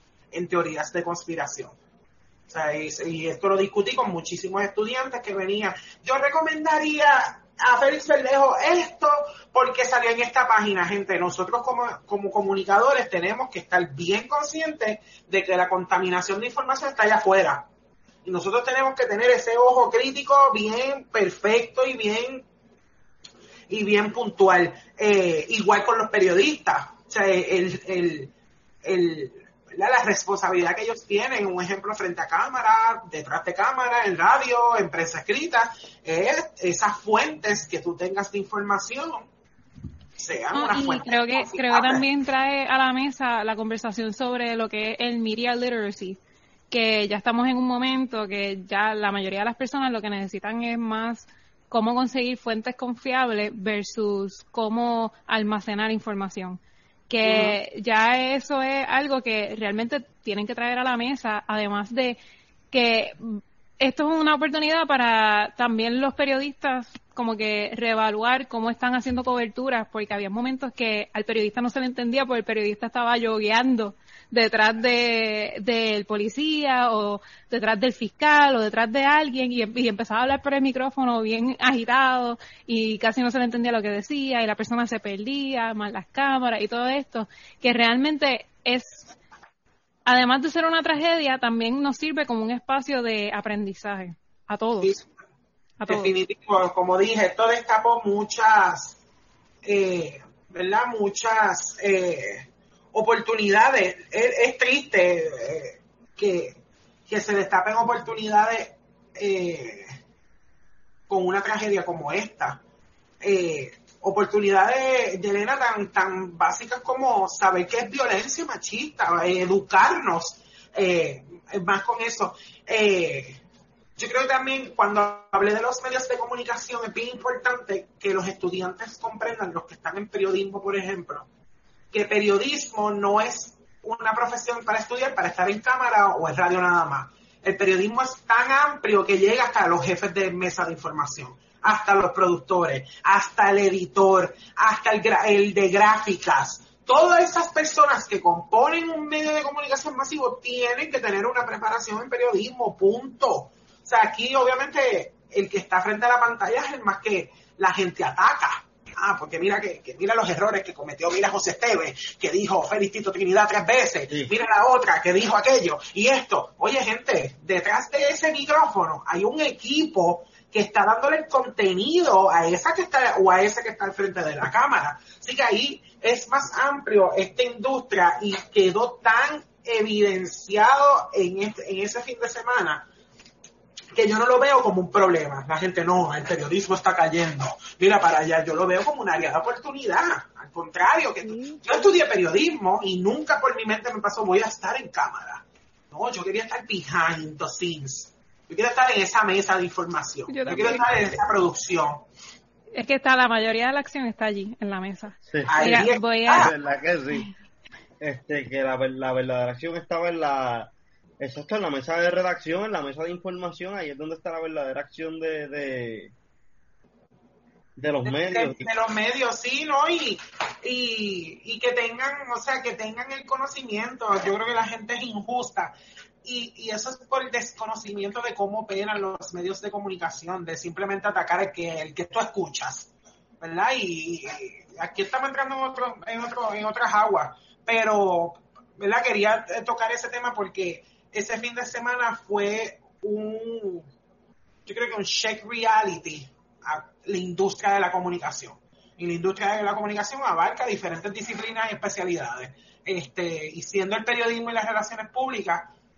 en teorías de conspiración. O sea, y esto lo discutí con muchísimos estudiantes que venían. Yo recomendaría a Félix Verdejo esto porque salió en esta página, gente. Nosotros como, como comunicadores tenemos que estar bien conscientes de que la contaminación de información está allá afuera. Y nosotros tenemos que tener ese ojo crítico bien perfecto y bien y bien puntual. Eh, igual con los periodistas. O sea, el, el, el, la responsabilidad que ellos tienen, un ejemplo frente a cámara, detrás de cámara, en radio, en prensa escrita, es esas fuentes que tú tengas de información sean unas fuentes. Creo que, creo que también trae a la mesa la conversación sobre lo que es el media literacy, que ya estamos en un momento que ya la mayoría de las personas lo que necesitan es más cómo conseguir fuentes confiables versus cómo almacenar información que ya eso es algo que realmente tienen que traer a la mesa, además de que esto es una oportunidad para también los periodistas como que reevaluar cómo están haciendo coberturas, porque había momentos que al periodista no se le entendía porque el periodista estaba yogueando detrás de del policía o detrás del fiscal o detrás de alguien y, empezaba a hablar por el micrófono bien agitado y casi no se le entendía lo que decía y la persona se perdía, más las cámaras y todo esto, que realmente es además de ser una tragedia, también nos sirve como un espacio de aprendizaje a todos. Definitivo, como dije, esto destapó muchas, eh, ¿verdad? Muchas eh, oportunidades. Es, triste eh, que, que, se destapen oportunidades eh, con una tragedia como esta. Eh, oportunidades, Elena, tan, tan básicas como saber qué es violencia machista, educarnos, más con eso. Yo creo que también cuando hablé de los medios de comunicación es bien importante que los estudiantes comprendan, los que están en periodismo, por ejemplo, que periodismo no es una profesión para estudiar, para estar en cámara o en radio nada más. El periodismo es tan amplio que llega hasta los jefes de mesa de información, hasta los productores, hasta el editor, hasta el, el de gráficas. Todas esas personas que componen un medio de comunicación masivo tienen que tener una preparación en periodismo, punto. Sea, aquí obviamente el que está frente a la pantalla es el más que la gente ataca Ah, porque mira que, mira los errores que cometió, mira José Esteve, que dijo Tito Trinidad tres veces, mira la otra que dijo aquello, y esto. Oye, gente, detrás de ese micrófono hay un equipo que está dándole el contenido a esa que está o a ese que está al frente de la cámara. Así que ahí es más amplio esta industria y quedó tan evidenciado en, este, en ese fin de semana que yo no lo veo como un problema. La gente no, el periodismo está cayendo. Mira para allá, yo lo veo como un área de oportunidad. Al contrario, que yo estudié periodismo y nunca por mi mente me pasó voy a estar en cámara. No, yo quería estar behind the scenes. Yo quiero estar en esa mesa de información. Yo, quiero estar en esa producción. Es que está la mayoría de la acción está allí en la mesa. Sí. Mira, voy a... que sí. Este, que la, la verdadera acción estaba en la Exacto, en la mesa de redacción, en la mesa de información, ahí es donde está la verdadera acción de, de, de los medios. De, los medios, sí, ¿no? Y, y, y que tengan, o sea, que tengan el conocimiento. Yo creo que la gente es injusta. Y, y eso es por el desconocimiento de cómo operan los medios de comunicación, de simplemente atacar el que, el que tú escuchas, ¿verdad? Y, aquí estamos entrando en, otro, en, otro, en otras aguas, pero, ¿verdad? Quería tocar ese tema porque ese fin de semana fue un, yo creo que un check reality a la industria de la comunicación. Y la industria de la comunicación abarca diferentes disciplinas y especialidades. Este, y siendo el periodismo y las relaciones públicas,